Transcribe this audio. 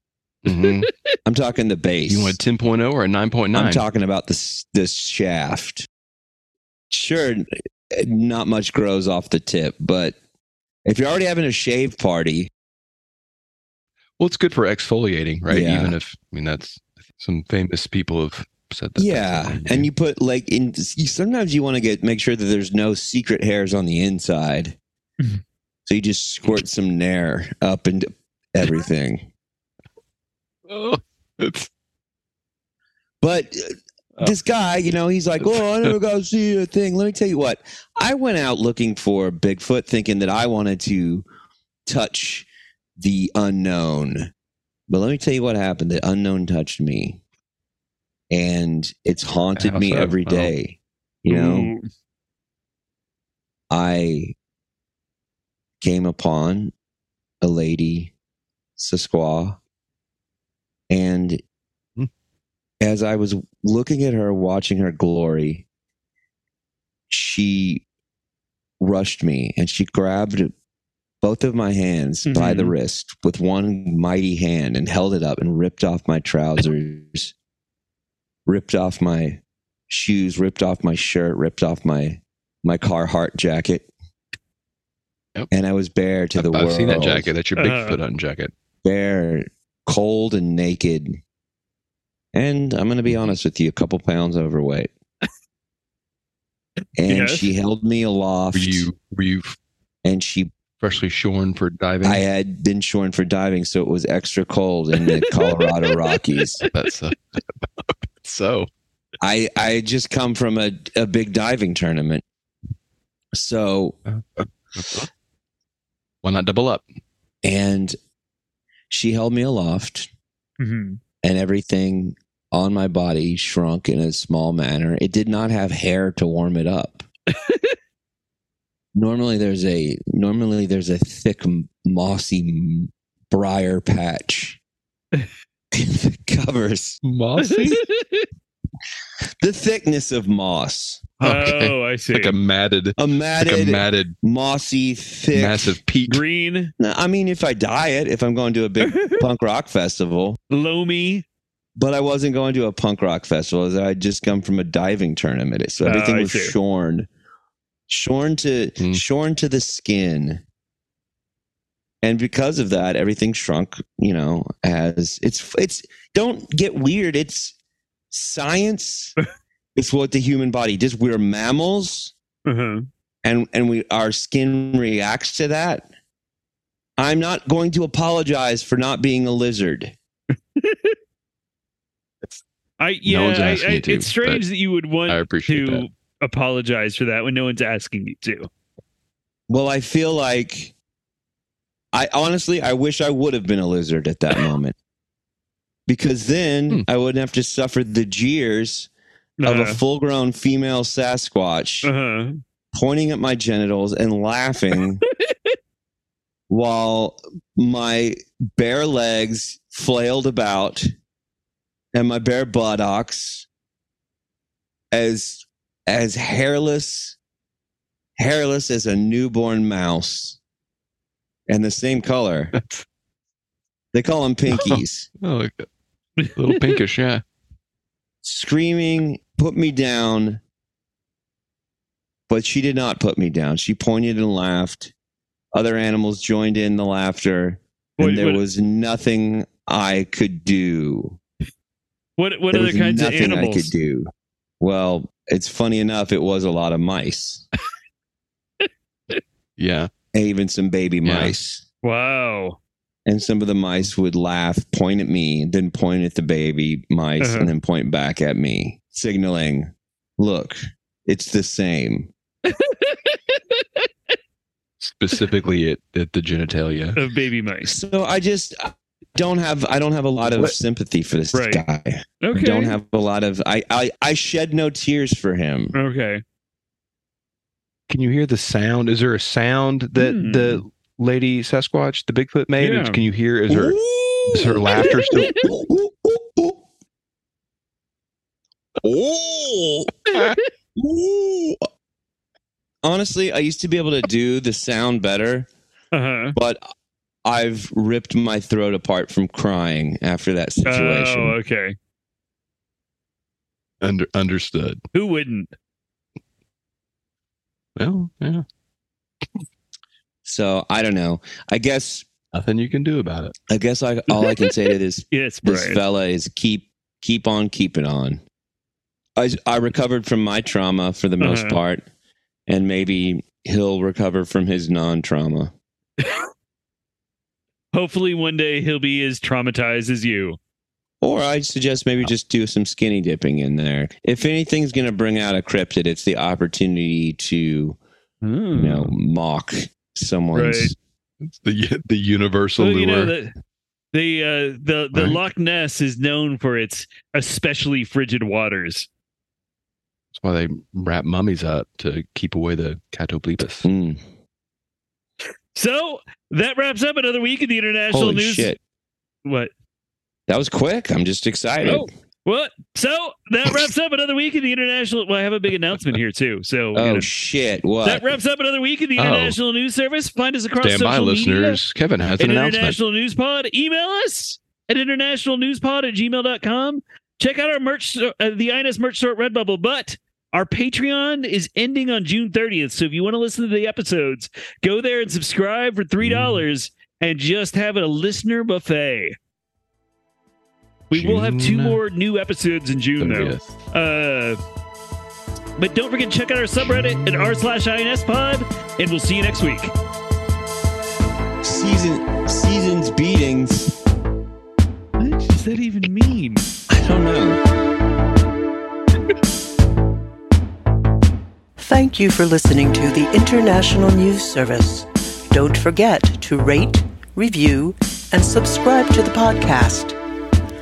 Mhm. I'm talking the base. you want a 10.0 or a 9.9? I'm talking about this this shaft. Sure, not much grows off the tip, but if you're already having a shave party, Well, it's good for exfoliating, right? Yeah. Even if I mean that's some famous people have said that. yeah, and you put like in. You, sometimes you want to get make sure that there's no secret hairs on the inside, Mhm. so you just squirt some nair up into everything. oh, it's But uh, this guy, you know, he's like, "Oh, I never got to see a thing." Let me tell you what. I went out looking for Bigfoot, thinking that I wanted to touch the unknown. But let me tell you what happened. The unknown touched me, and it's haunted How me so? every Oh. day. You know, Ooh. I came upon a lady, Sasquatch, and Hmm. as I was looking at her, watching her glory, she rushed me and she grabbed both of my hands by the Mhm. wrist with one mighty hand and held it up and ripped off my trousers, ripped off my shoes, ripped off my shirt, ripped off my my Carhartt jacket, Yep. and I was bare to I've, the I've world. seen that jacket. That's your Uh, Bigfoot hunting jacket. Bare, cold and naked, and I'm going to be honest with you, a couple pounds overweight. And Yes. she held me aloft, Were you were you and she freshly shorn for diving? I had been shorn for diving, so it was extra cold in the Colorado Rockies. That's uh, so. I I had just come from a, a big diving tournament. So Why not double up? and she held me aloft Mhm. and everything on my body shrunk in a small manner. It did not have hair to warm it up. normally there's a normally there's a thick m- mossy m- briar patch that covers Mossy. the thickness of moss. okay. Oh, I see. like a matted, A like matted, a matted, mossy, thick. massive peak. Green, No, I mean, if I diet, if I'm going to a big punk rock festival, loamy. but I wasn't going to a punk rock festival. I would just come from a diving tournament, so everything Oh, I was see. shorn, shorn to Hmm. shorn to the skin, and because of that, everything shrunk. You know, as it's it's don't get weird. It's science. it's what the human body does. We're mammals Uh-huh. and and we our skin reacts to that i'm not going to apologize for not being a lizard I yeah, one's I, asking I- you to, it's strange that you would want I appreciate to that. apologize for that when no one's asking you to. Well, I feel like I honestly I wish I would have been a lizard at that moment. Because then Hmm. I wouldn't have to suffer the jeers of a Uh, full-grown female Sasquatch uh-huh. pointing at my genitals and laughing while my bare legs flailed about and my bare buttocks as as hairless hairless as a newborn mouse and the same color That's- they call them pinkies Oh, look, a little pinkish, yeah. screaming put me down but she did not put me down she pointed and laughed other animals joined in the laughter and What- there what- was nothing i could do What what There other was kinds of nothing animals? I could do. Well, it's funny enough, it was a lot of mice, Yeah. even some baby Yeah. mice. Wow. And some of the mice would laugh, point at me, then point at the baby mice, Uh-huh. and then point back at me, signaling, look, it's the same. Specifically at, at the genitalia. Of baby mice. So I just I don't have I don't have a lot of What? sympathy for this Right. guy. I Okay. don't have a lot of I, I I shed no tears for him. Okay. Can you hear the sound? Is there a sound that Hmm. the lady Sasquatch, the Bigfoot made? Yeah. Can you hear? Is her Ooh. is her laughter still? Ooh. Ooh. Honestly, I used to be able to do the sound better, Uh-huh. but I've ripped my throat apart from crying after that situation. Oh, okay. Under, understood. Who wouldn't? Well, yeah. So I don't know. I guess Nothing you can do about it. I guess I, all I can say to this Yes, this Brian. fella is keep keep on keeping on. I I recovered from my trauma for the most Uh-huh. part, and maybe he'll recover from his non trauma. Hopefully one day he'll be as traumatized as you. Or I suggest maybe just do some skinny dipping in there. If anything's going to bring out a cryptid, it's the opportunity to you know mock someone's. Hmm. Right. It's the the universal Well, you know lure. the the uh, the, the Right. Loch Ness is known for its especially frigid waters. That's why they wrap mummies up to keep away the catoplepus. Mm. So that wraps up another week in the international Holy news. shit! What? That was quick. I'm just excited. Oh. What? So that wraps up another week in the international. Well, I have a big announcement here too. So you Oh know. shit! What? that wraps up another week in the Oh. international news service. Find us across Stand by, social media. listeners. Kevin has at an announcement. international news pod email us at international news pod at gmail.com check out our merch sto- uh, the ins merch store at redbubble but our patreon is ending on june 30th so if you want to listen to the episodes go there and subscribe for Mm-hmm. three dollars and just have a listener buffet we will have two June more new episodes in june though 30th. uh, but don't forget to check out our subreddit at r slash ins pod and we'll see you next week Season seasons beatings. what does that even mean I don't know. Thank you for listening to the International News Service. Don't forget to rate, review, and subscribe to the podcast.